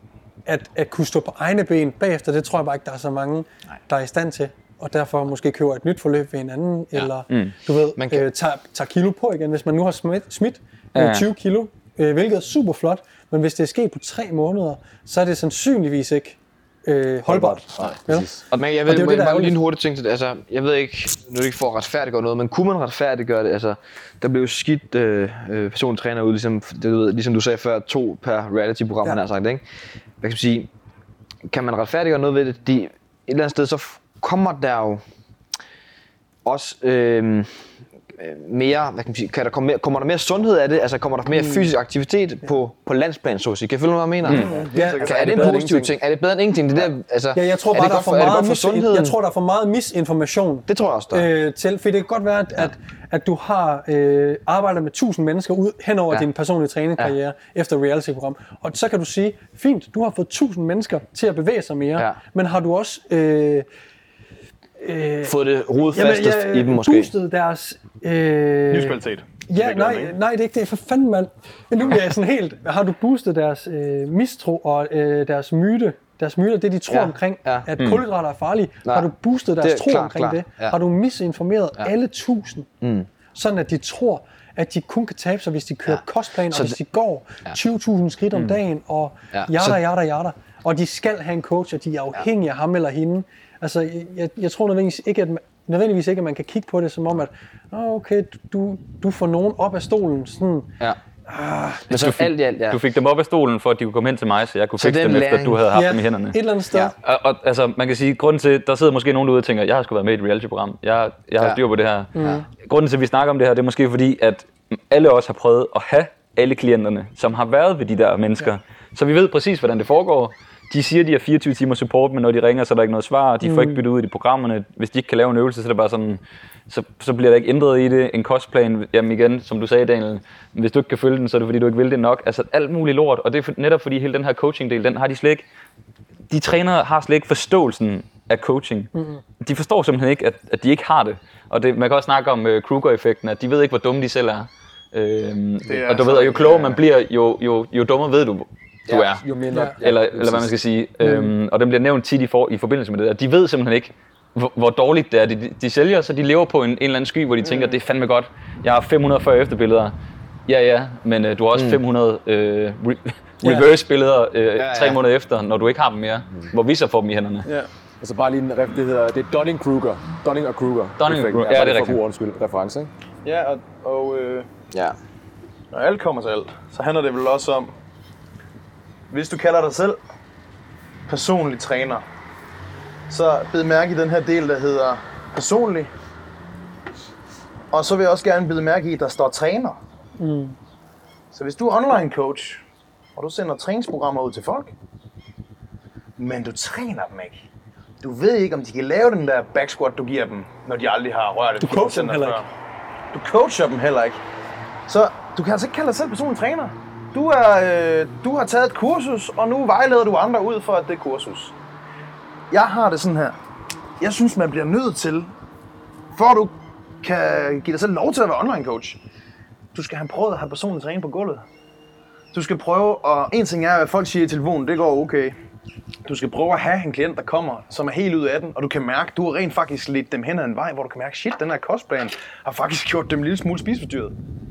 at, at kunne stå på egne ben bagefter, det tror jeg bare ikke, der er så mange, Nej. der er i stand til. Og derfor måske køber et nyt forløb ved en anden, ja. eller mm. du ved, Man kan- øh, tager, tager kilo på igen. Hvis man nu har smidt, smidt ja. ja. 20 kilo, øh, hvilket er super flot, men hvis det er sket på tre måneder, så er det sandsynligvis ikke øh, holdbart. Nej, Ja. Og man, jeg Og ved, det er jo det, der er lige en hurtig ting til det. Altså, jeg ved ikke, nu er det ikke for at retfærdiggøre noget, men kunne man retfærdiggøre det? Altså, der blev jo skidt øh, øh, personlig træner ud, ligesom, det, du ved, ligesom du sagde før, to per reality-program, Ja. han har sagt, ikke? Hvad kan man sige? Kan man retfærdiggøre noget ved det? De, et eller andet sted, så kommer der jo også øh, mere, hvad kan man sige, kan der komme mere, kommer der mere sundhed af det? Altså kommer der mere Mm. fysisk aktivitet på, på landsplan, så at sige? Kan I følge mig, hvad jeg mener? Mm. Ja, Kan, er det bedre en end positiv ingenting? ting? Er det bedre end ingenting? Det der, altså, Ja, jeg tror er bare, det der er godt for, for, er det meget for sundheden? jeg tror, der er for meget misinformation Det tror jeg også, der er. øh, til, for det kan godt være, at, at, at du har øh, arbejdet med 1000 mennesker ud hen over ja. Din personlige træningskarriere ja. efter reality-program. Og så kan du sige, fint, du har fået 1000 mennesker til at bevæge sig mere, Ja. men har du også øh, Fået det rodfastet i dem måske. boostet deres... Øh, Livskvalitet. Ja, nej, nej, det er ikke det. For fanden, mand. Men nu er jeg sådan helt... Har du boostet deres øh, mistro og øh, deres myte? Deres myter, det de tror ja, Ja, omkring, ja. ja. at kulhydrater er farlige. Nej, har du boostet deres det tro klart, omkring klart, det? ja. Har du misinformeret ja. alle tusind? Mm. Sådan at de tror, at de kun kan tabe sig, hvis de kører ja. kostplan, og hvis det- de går 20.000 skridt om dagen, og Ja. jada, jada, jada. Og de skal have en coach, og de er afhængige af ham eller hende. Altså, jeg- jeg, tror nødvendigvis ikke, at nødvendigvis ikke, at man kan kigge på det som om, at oh, okay, du, du får nogen op af stolen. Sådan, Ja. Men så alt i alt, ja. Du fik dem op af stolen, for at de kunne komme hen til mig, så jeg kunne Så fikse dem, efter at læring- du havde haft ja, dem i hænderne. et eller andet sted. Ja. Ja. Og, og, altså, man kan sige, grunden til, der sidder måske nogen derude og tænker, jeg har sgu været med i et reality-program. Jeg, jeg har Ja. styr på det her. Mm. Grunden til, at vi snakker om det her, det er måske fordi, at alle os har prøvet at have alle klienterne, som har været ved de der mennesker. Ja. Så vi ved præcis, hvordan det foregår. De siger, de har 24 timer support, men når de ringer, så er der ikke noget svar. De får ikke byttet ud i de programmerne. Hvis de ikke kan lave en øvelse, så er det bare sådan, så, så bliver der ikke ændret i det. En kostplan, jamen igen, som du sagde, Daniel, hvis du ikke kan følge den, så er det fordi, du ikke vil det nok. Altså alt muligt lort, og det er for- netop fordi hele den her coaching-del, den har de slet ikke de trænere har slet ikke forståelsen af coaching. Mm-hmm. De forstår simpelthen ikke, at, at de ikke har det. Og det, man kan også snakke om uh, Kruger-effekten, at de ved ikke, hvor dumme de selv er. Øhm, er og du ved, at jo klogere man bliver, jo, jo, jo dummere ved du, du er. Jo mindre, Ja. Eller, eller hvad man skal sige. Øhm, og den bliver nævnt tit i, for, i forbindelse med det der. De ved simpelthen ikke, hvor, hvor dårligt det er. De, de sælger, så de lever på en, en eller anden sky, hvor de tænker, det er fandme godt. Jeg har 540 efterbilleder. Ja, ja, men øh, du har også 500 øh, re- reverse-billeder øh, ja. tre måneder efter, når du ikke har dem mere. Hvor vi så får dem i hænderne. Ja. Altså bare lige en ref, det hedder, det er Dunning-Kruger. Dunning og Kruger. Dunning-Kruger, ja, det er For rigtigt. god undskyld, reference, ikke? Ja, og, og øh, Ja. når alt kommer til alt, så handler det vel også om, hvis du kalder dig selv personlig træner, så bed mærke i den her del, der hedder personlig. Og så vil jeg også gerne bide mærke i, at der står træner. Mm. Så hvis du er online coach, og du sender træningsprogrammer ud til folk, men du træner dem ikke. Du ved ikke, om de kan lave den der back squat, du giver dem, når de aldrig har rørt Du coacher dem heller før. Du coacher dem heller ikke. Så du kan altså ikke kalde dig selv personlig træner. Du, er, øh, du har taget et kursus, og nu vejleder du andre ud for det kursus. Jeg har det sådan her. Jeg synes, man bliver nødt til, for at du kan give dig selv lov til at være online coach, du skal have prøvet at have personlig træning på gulvet. Du skal prøve, og en ting er, at folk siger i telefonen, det går okay. Du skal prøve at have en klient, der kommer, som er helt ud af den, og du kan mærke, du har rent faktisk lidt dem hen ad en vej, hvor du kan mærke, shit, den her kostplan har faktisk gjort dem en lille smule spiseforstyrret.